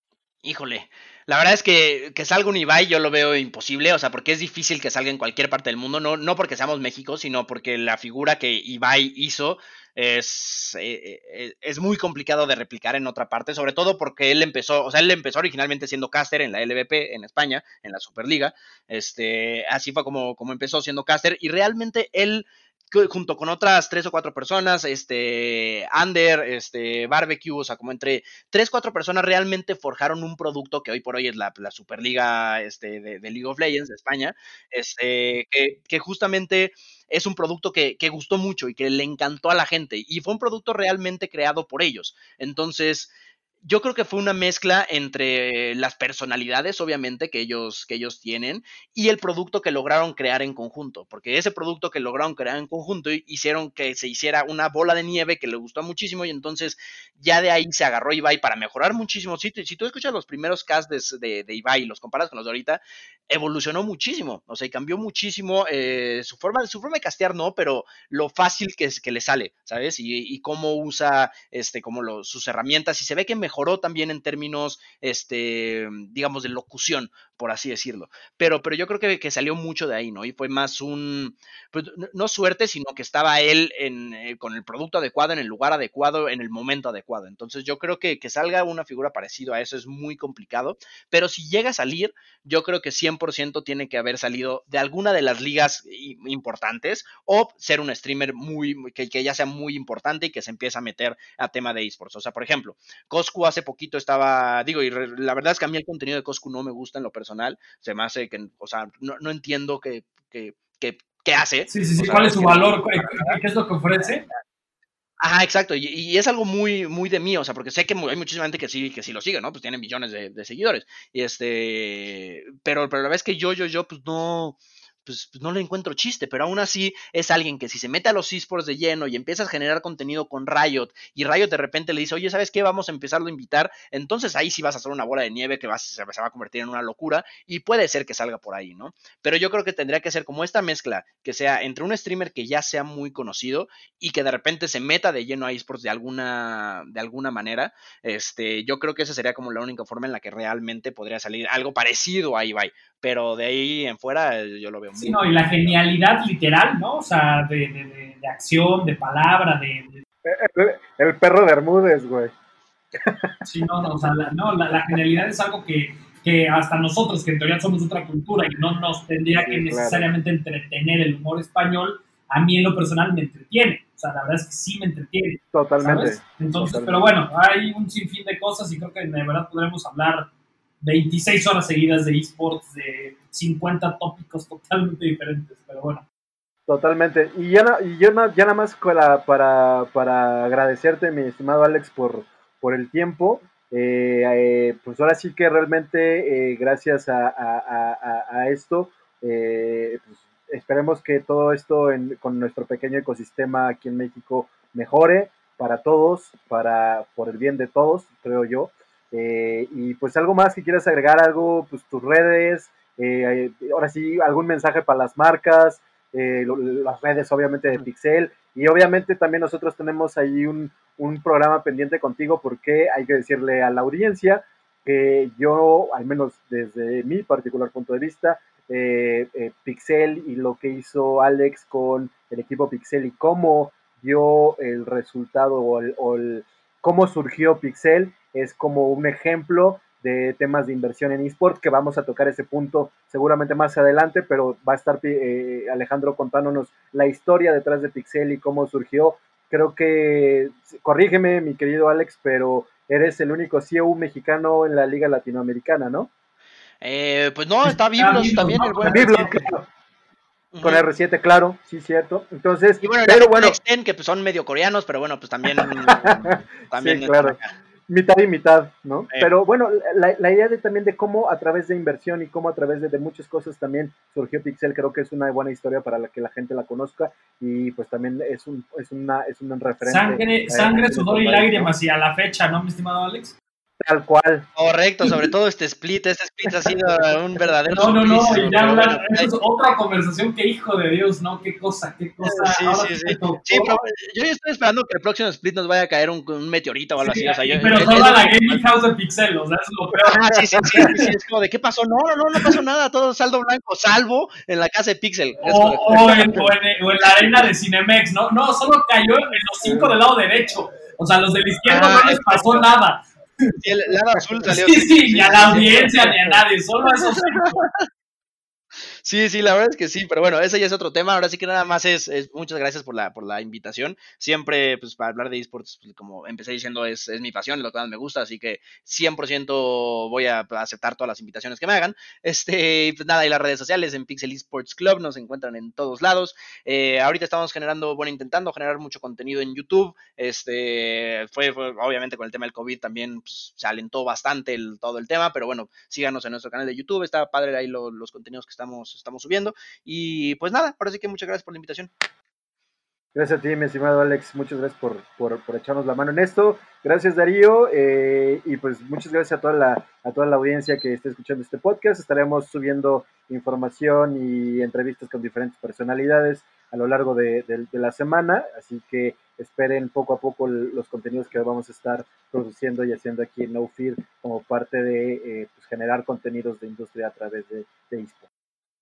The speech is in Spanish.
Híjole, la verdad es que que salga un Ibai yo lo veo imposible, o sea, porque es difícil que salga en cualquier parte del mundo, no, no porque seamos México, sino porque la figura que Ibai hizo es, eh, eh, es muy complicado de replicar en otra parte, sobre todo porque él empezó, o sea, él empezó originalmente siendo caster en la LVP en España, en la Superliga, este, así fue como, como empezó siendo caster y realmente él junto con otras tres o cuatro personas, este, Under, este, Barbecue, o sea, como entre tres, cuatro personas realmente forjaron un producto que hoy por hoy es la, Superliga este, de, League of Legends de España, este, que, que justamente es un producto que, que, gustó mucho y que le encantó a la gente y fue un producto realmente creado por ellos. Entonces, yo creo que fue una mezcla entre las personalidades, obviamente, que ellos, que ellos tienen, y el producto que lograron crear en conjunto, porque ese producto que lograron crear en conjunto hicieron que se hiciera una bola de nieve que le gustó muchísimo y entonces ya de ahí se agarró Ibai para mejorar muchísimo. Si, si tú escuchas los primeros casts de, de, Ibai y los comparas con los de ahorita, evolucionó muchísimo, o sea, y cambió muchísimo eh, su, forma, su forma de castear, no, pero lo fácil que, le sale, ¿sabes? Y, cómo usa este, como sus herramientas y se ve que mejoró también en términos, este, digamos, de locución, por así decirlo. Pero, pero yo creo que, que salió mucho de ahí, ¿no? Y fue más un, pues, no suerte, sino que estaba él en, eh, con el producto adecuado, en el lugar adecuado, en el momento adecuado. Entonces yo creo que que salga una figura parecida a eso es muy complicado, pero si llega a salir, yo creo que 100% tiene que haber salido de alguna de las ligas importantes o ser un streamer muy, que, que ya sea muy importante y que se empiece a meter a tema de esports. O sea, por ejemplo, Coscu hace poquito estaba, digo, y la verdad es que a mí el contenido de Coscu no me gusta en lo personal, se me hace que, o sea, no, no entiendo que, que, que, hace. Sí, sí, sí, ¿cuál es su valor? ¿Qué es lo que ofrece? Ajá, exacto, y, es algo muy, muy de mí, o sea, porque sé que hay muchísima gente que sí, que sí lo sigue, ¿no? Pues tienen millones de, seguidores. Y este, pero, pero la vez que yo, yo, yo, pues no, pues, pues, no le encuentro chiste, pero aún así es alguien que si se mete a los esports de lleno y empieza a generar contenido con Riot y Riot de repente le dice, oye, ¿sabes qué? Vamos a empezarlo a invitar, entonces ahí sí vas a hacer una bola de nieve que va, se, va a convertir en una locura y puede ser que salga por ahí, ¿no? Pero yo creo que tendría que ser como esta mezcla, que sea entre un streamer que ya sea muy conocido y que de repente se meta de lleno a esports de alguna, de alguna manera, este, yo creo que esa sería como la única forma en la que realmente podría salir algo parecido a Ibai, pero de ahí en fuera eh, yo lo veo Sí, no, y la genialidad literal, ¿no? O sea, de, acción, de palabra, de... El, perro de Bermúdez, güey. Sí, no, no, o sea, la, no, la, genialidad es algo que, que, hasta nosotros, que en teoría somos otra cultura y no nos tendría que necesariamente entretener el humor español, a mí en lo personal me entretiene. O sea, la verdad es que sí me entretiene. Totalmente. Entonces, pero bueno, hay un sinfín de cosas y creo que de verdad podremos hablar 26 horas seguidas de esports, de 50 tópicos totalmente diferentes, pero bueno. Totalmente. Y ya, y yo ya nada más para, para, para, agradecerte, mi estimado Alex, por, por el tiempo. Eh, eh, pues ahora sí que realmente eh, gracias a, a, a esto, pues esperemos que todo esto en, con nuestro pequeño ecosistema aquí en México mejore para todos, para por el bien de todos, creo yo. Eh, y pues algo más que quieras agregar, algo, pues tus redes, eh, ahora sí, algún mensaje para las marcas, eh, las redes obviamente de Pixel. Y obviamente también nosotros tenemos ahí un, un, programa pendiente contigo porque hay que decirle a la audiencia que yo, al menos desde mi particular punto de vista, Pixel y lo que hizo Alex con el equipo Pixel y cómo dio el resultado o, o el, cómo surgió Pixel es como un ejemplo de temas de inversión en esports, que vamos a tocar ese punto seguramente más adelante, pero va a estar eh, Alejandro contándonos la historia detrás de Pixel y cómo surgió. Creo que, corrígeme mi querido Alex, pero eres el único CEO mexicano en la Liga Latinoamericana, ¿no? Eh, pues no, está Biblos también. El buen Con R7, claro, sí, cierto. Entonces, y bueno, pero bueno. que pues son medio coreanos, pero bueno, pues también. también sí, claro mitad y mitad, ¿no? Eh. Pero bueno, la, la, idea de, también de cómo a través de inversión y cómo a través de, muchas cosas también surgió Pixel, creo que es una buena historia para la que la gente la conozca y pues también es un, es una, es un referente. Sangre, sangre sudor y lágrimas y a la fecha, ¿no, mi estimado Alex? Tal cual. Correcto, sobre todo este split. Este split ha sido un verdadero. No, no, no, y ya hablar, eso es otra conversación que hijo de Dios, ¿no? Qué cosa, qué cosa. Sí, sí, sí. sí yo estoy esperando que el próximo split nos vaya a caer un, un meteorito o algo así. O sea, yo, pero toda la Gaming House de Pixel, o sea, es lo peor. Ah, sí, sí, sí, sí, Es como de qué pasó. No, no, no, no pasó nada. Todo saldo blanco, salvo en la casa de Pixel. O, o, en, o, en, o en la arena de Cinemex, ¿no? No, solo cayó en los cinco del lado derecho. O sea, los de la izquierda ah, no les pasó nada. El lado azul salió. Sí, sí, ni a la audiencia ni a nadie, solo a esos Sí, sí, la verdad es que sí, pero bueno, ese ya es otro tema. Ahora sí que nada más es, muchas gracias por la, por la invitación. Siempre, pues, para hablar de esports, pues, como empecé diciendo, es, es, mi pasión, lo que más me gusta, así que 100% voy a aceptar todas las invitaciones que me hagan. Este, pues nada, y las redes sociales en Pixel Esports Club nos encuentran en todos lados. Eh, ahorita estamos generando, bueno, intentando generar mucho contenido en YouTube. Este, fue, obviamente con el tema del COVID también pues, se alentó bastante el, todo el tema, pero bueno, síganos en nuestro canal de YouTube, está padre ahí los contenidos que estamos estamos subiendo. Y pues nada, ahora sí que muchas gracias por la invitación. Gracias a ti, mi estimado Alex. Muchas gracias por, por, por echarnos la mano en esto. Gracias, Darío. Eh, y pues muchas gracias a toda, la, a toda la audiencia que esté escuchando este podcast. Estaremos subiendo información y entrevistas con diferentes personalidades a lo largo de, de la semana. Así que esperen poco a poco los contenidos que vamos a estar produciendo y haciendo aquí en No Fear como parte de eh, pues, generar contenidos de industria a través de, de